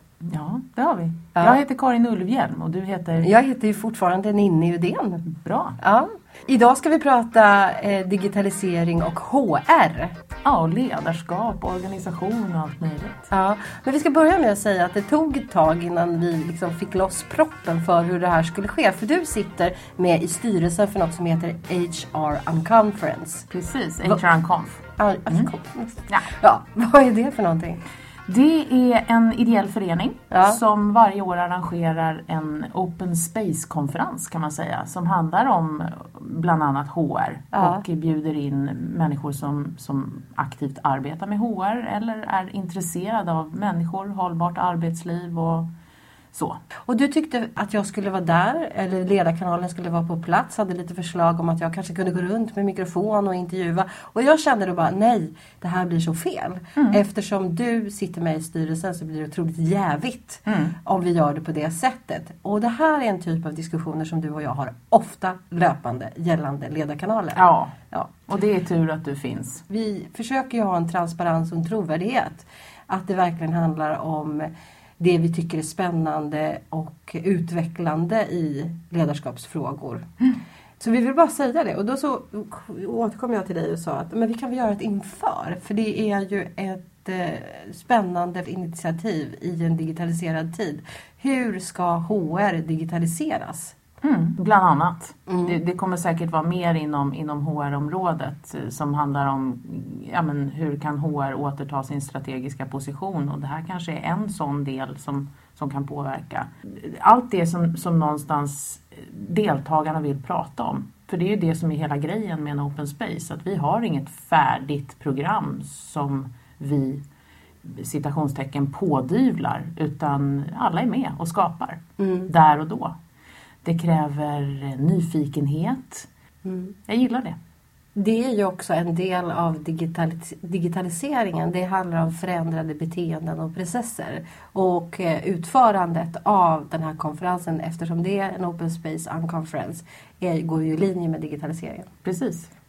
Ja, det har vi. Ja. Jag heter Karin Ulvhjelm och du heter? Jag heter ju fortfarande Ninni Udén. Bra. Ja. Idag ska vi prata eh, digitalisering och HR. Ja, och ledarskap, organisation och allt möjligt. Ja. Men vi ska börja med att säga att det tog ett tag innan vi liksom fick loss proppen för hur det här skulle ske. För du sitter med i styrelsen för något som heter HR Unconference. Precis, HR Conf. Ja, Mm. Ja, vad är det för någonting? Det är en ideell förening Ja. som varje år arrangerar en Open Space-konferens kan man säga. Som handlar om bland annat HR Ja. och bjuder in människor som, som aktivt arbetar med HR eller är intresserade av människor, hållbart arbetsliv och så. Och du tyckte att jag skulle vara där, eller ledarkanalen skulle vara på plats, hade lite förslag om att jag kanske kunde gå runt med mikrofon och intervjua. Och jag kände då bara, nej, det här blir så fel. Eftersom du sitter med i styrelsen så blir det otroligt jävigt om vi gör det på det sättet. Och det här är en typ av diskussioner som du och jag har ofta löpande gällande ledarkanalen. Ja, Ja. och det är tur att du finns. Vi försöker ju ha en transparens och en trovärdighet. Att det verkligen handlar om det vi tycker är spännande och utvecklande i ledarskapsfrågor. Så vi vill bara säga det och då så återkom jag till dig och sa att men vi kan väl göra ett inför. För det är ju ett eh, spännande initiativ i en digitaliserad tid. Hur ska HR digitaliseras? Mm, bland annat. Mm. Det, det kommer säkert vara mer inom, inom HR-området eh, som handlar om ja, men hur kan HR återta sin strategiska position och det här kanske är en sån del som, som kan påverka. Allt det som, som någonstans deltagarna vill prata om. För det är ju det som är hela grejen med en open space, att vi har inget färdigt program som vi citationstecken pådyvlar utan alla är med och skapar Mm. där och då. Det kräver nyfikenhet. Mm. Jag gillar det. Det är ju också en del av digitalis- digitaliseringen. Det handlar om förändrade beteenden och processer. Och eh, utförandet av den här konferensen, eftersom det är en Open Space Unconference, går ju i linje med digitaliseringen. Precis.